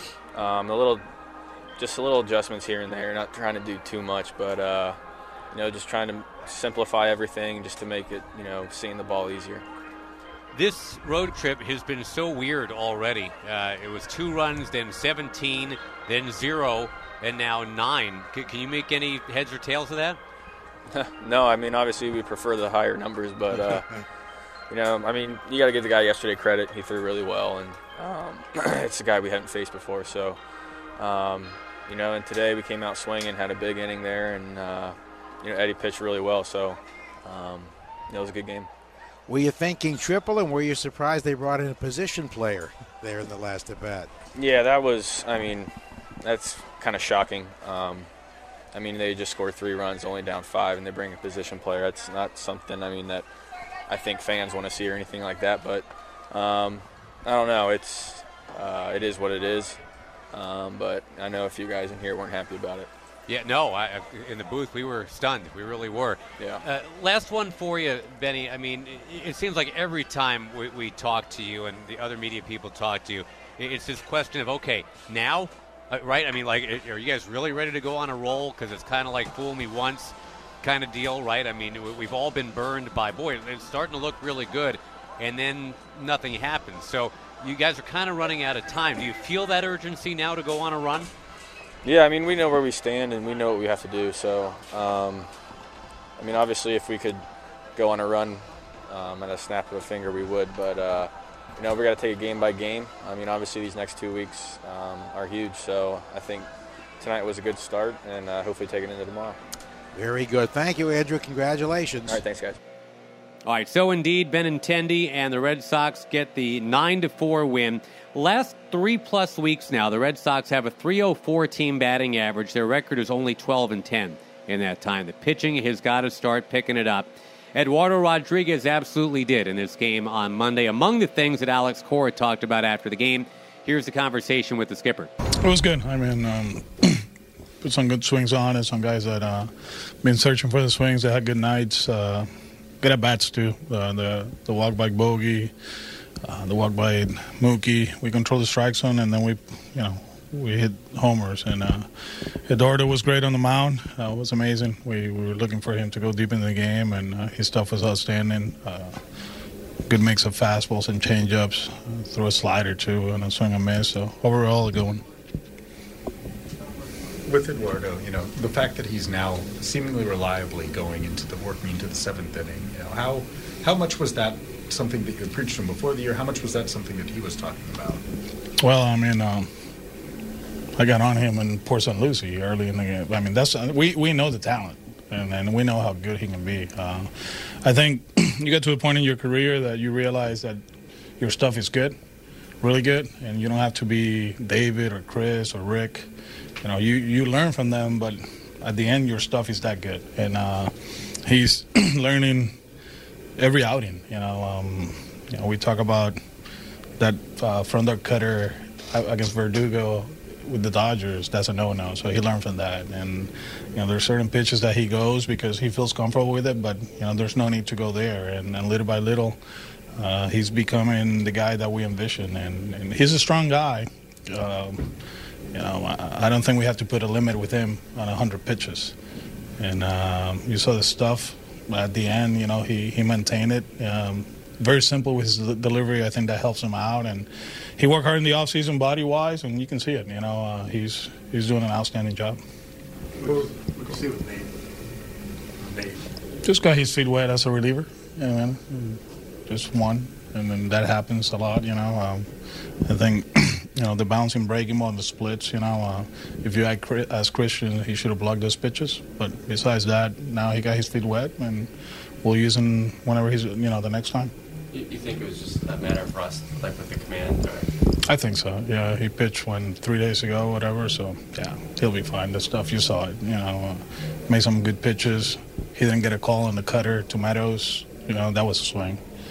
um, a little, just a little adjustments here and there, not trying to do too much, but uh, you know, just trying to simplify everything just to make it, you know, seeing the ball easier. This road trip has been so weird already. Uh, it was two runs, then 17, then zero, and now nine. C- can you make any heads or tails of that? no, I mean obviously we prefer the higher numbers, but uh, you know, I mean you got to give the guy yesterday credit. He threw really well, and um, it's a guy we hadn't faced before. So, um, you know, and today we came out swinging, had a big inning there, and uh, you know Eddie pitched really well. So, um, it was a good game. Were you thinking triple, and were you surprised they brought in a position player there in the last at bat? Yeah, that was. I mean, that's kind of shocking. Um, I mean, they just scored three runs, only down five, and they bring a position player. That's not something. I mean, that I think fans want to see or anything like that. But um, I don't know. It's uh, it is what it is. Um, but I know a few guys in here weren't happy about it. Yeah, no, I, in the booth we were stunned. We really were. Yeah. Uh, last one for you, Benny. I mean, it, it seems like every time we, we, talk to you and the other media people talk to you, it's this question of okay, now, uh, right? I mean, like, are you guys really ready to go on a roll? Because it's kind of like fool me once kind of deal, right? I mean, we've all been burned by boy. It's starting to look really good, and then nothing happens. So you guys are kind of running out of time. Do you feel that urgency now to go on a run? Yeah, I mean, we know where we stand and we know what we have to do. So, um, I mean, obviously, if we could go on a run um, at a snap of a finger, we would. But uh, you know, we got to take it game by game. I mean, obviously these next two weeks um, are huge. So I think tonight was a good start, and uh, hopefully take it into tomorrow. Very good. Thank you, Andrew. Congratulations. All right, thanks, guys. All right, so indeed, Benintendi and the Red Sox get the 9 to 4 win. Last three plus weeks now, the Red Sox have a 304 team batting average. Their record is only 12 and 10 in that time. The pitching has got to start picking it up. Eduardo Rodriguez absolutely did in this game on Monday. Among the things that Alex Cora talked about after the game, here's the conversation with the skipper. It was good. I mean, um, put some good swings on and some guys that uh, been searching for the swings. They had good nights, uh, good at bats too. Uh, the the walk by Bogey, uh, the walk by Mookie. We control the strike zone, and then we, you know, we hit homers. And uh, Eduardo was great on the mound. Uh, it was amazing. We, we, were looking for him to go deep in the game, and uh, his stuff was outstanding. Uh, good mix of fastballs and changeups. Throw a slider too, and a swing and miss. So overall, a good one. With Eduardo, you know, the fact that he's now seemingly reliably going into the working into the seventh inning, you know, how how much was that something that you had preached him before the year? How much was that something that he was talking about? Well, I mean, um, I got on him in Port St. Lucie early in the game. I mean, that's we we know the talent, and, and we know how good he can be. Uh, I think you get to a point in your career that you realize that your stuff is good, really good, and you don't have to be David or Chris or Rick. You know, you you learn from them, but at the end, your stuff is that good, and uh, he's learning every outing. You know, um, you know, we talk about that uh, front door cutter against Verdugo with the Dodgers, that's a no-no. So he learned from that, and you know there's certain pitches that he goes because he feels comfortable with it, but you know there's no need to go there. And, and little by little, uh, he's becoming the guy that we envision, and, and he's a strong guy. Um, you know, I, I, don't think we have to put a limit with him on 100 pitches. And um, you saw the stuff at the end. You know, he he maintained it. Um, very simple with his delivery. I think that helps him out and he worked hard in the offseason body wise, and you can see it. You know, uh, he's he's doing an outstanding job. See with Nate? Nate. Just got his feet wet as a reliever. You know, just one, and then that happens a lot. You know, um, I think you know the bouncing breaking ball the splits. You know, uh, if you ask Christian, he should have blocked those pitches. But besides that, now he got his feet wet, and we'll use him whenever he's you know the next time. You, think it was just a matter of rust, like with the command? Or? I think so. Yeah, he pitched when three days ago, whatever. So yeah, he'll be fine. The stuff you saw it, you know, uh, made some good pitches. He didn't get a call on the cutter to Meadows. You know, that was a swing,